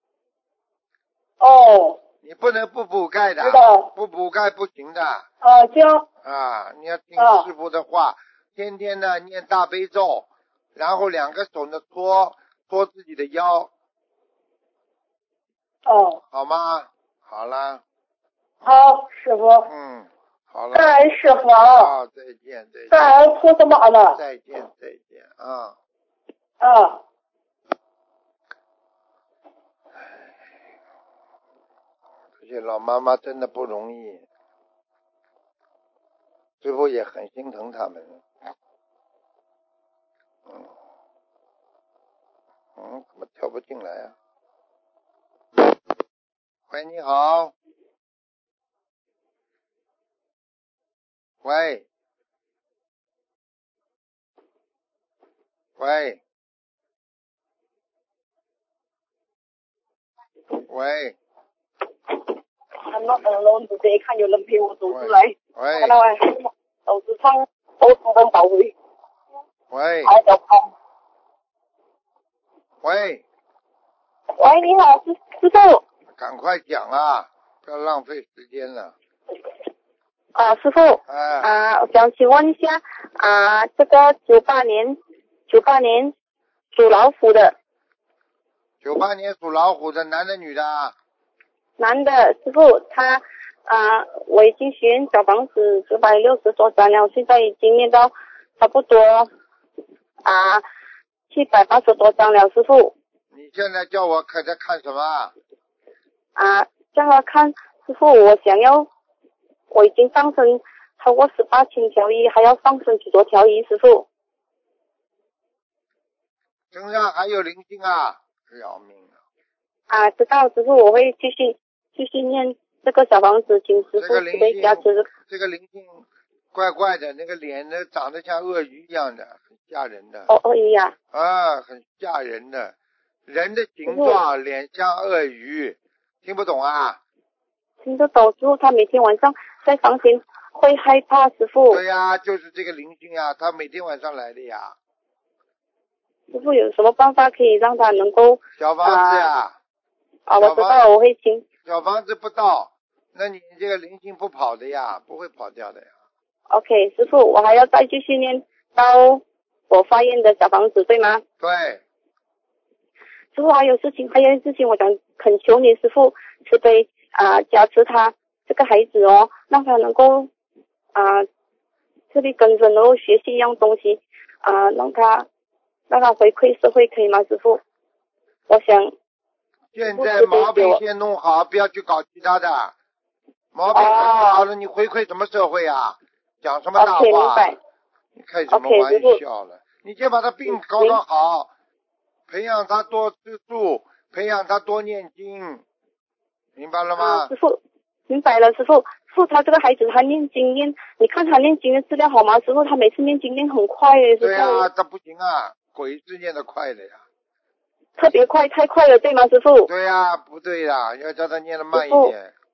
哦，你不能不补钙的知，道。不补钙不行的。啊，行，啊，你要听哦师傅的话，天天呢念大悲咒，然后两个手呢搓搓自己的腰，哦，好吗？好啦，好，师傅，嗯，好感了，恩师傅啊，啊，再见，再见，感恩菩萨妈了，再见，再见啊！啊，这些老妈妈真的不容易，师傅也很心疼他们。嗯，嗯，怎么跳不进来啊？喂，你好。喂。喂。喂。他那嗯，老子这一看有人陪我走出来，喂看到哎，老子唱，我主动保卫，喂还小胖。喂，喂，你好，师师傅。赶快讲啊，不要浪费时间了。啊，师傅哎，啊，我想请问一下啊，这个九八年，九八年属老虎的九八年属老虎的，男的女的啊？男的师傅，他啊，我已经许愿小房子九百六十多张了，现在已经念到差不多啊七百八十多张了，师傅。你现在叫我看在看什么啊？啊，这样来看，师傅，我想要，我已经上升超过十八千条鱼，还要上升许多条鱼，师傅。身上还有灵性啊，要命啊！啊，知道，师傅，我会继续继续念这个小房子，请师这傅个慈悲灵加性持。这个灵性怪怪的，那个脸呢长得像鳄鱼一样的，很吓人的哦，鳄鱼呀、啊，很吓人的。人的形状，脸像鳄鱼，听不懂啊？听得懂，师傅，他每天晚上在房间会害怕，师傅。对呀、就是这个灵性啊，他每天晚上来的呀。师傅有什么办法可以让他能够小房子呀、啊？我知好吧道，我会请。小房子不到，那你这个灵性不跑的呀，不会跑掉的呀。 OK，师傅，我还要再继续念到我发愿的小房子，对吗？对，师傅还有事情，还有事情，我想恳求你师傅慈悲啊、加持他这个孩子哦，让他能够啊、自力更生，然后学习一样东西啊、让他让他回馈社会，可以吗，师傅？我想现在毛病先弄好，不要去搞其他的。毛病弄好了，你回馈什么社会啊？讲什么大 OK 啊明话？白你开什么 OK，玩师傅笑了？你先把他病搞搞好，培养他多吃素，培养他多念经，明白了吗啊、师？傅明白了，师傅。师傅，他这个孩子他念经念，你看他念经的质量好吗？师傅，他每次念经念很快耶，师对呀、傅，这不行啊，鬼是念的快的呀。特别快，太快了，对吗，师傅？对呀、不对呀、要叫他念的慢一师傅点。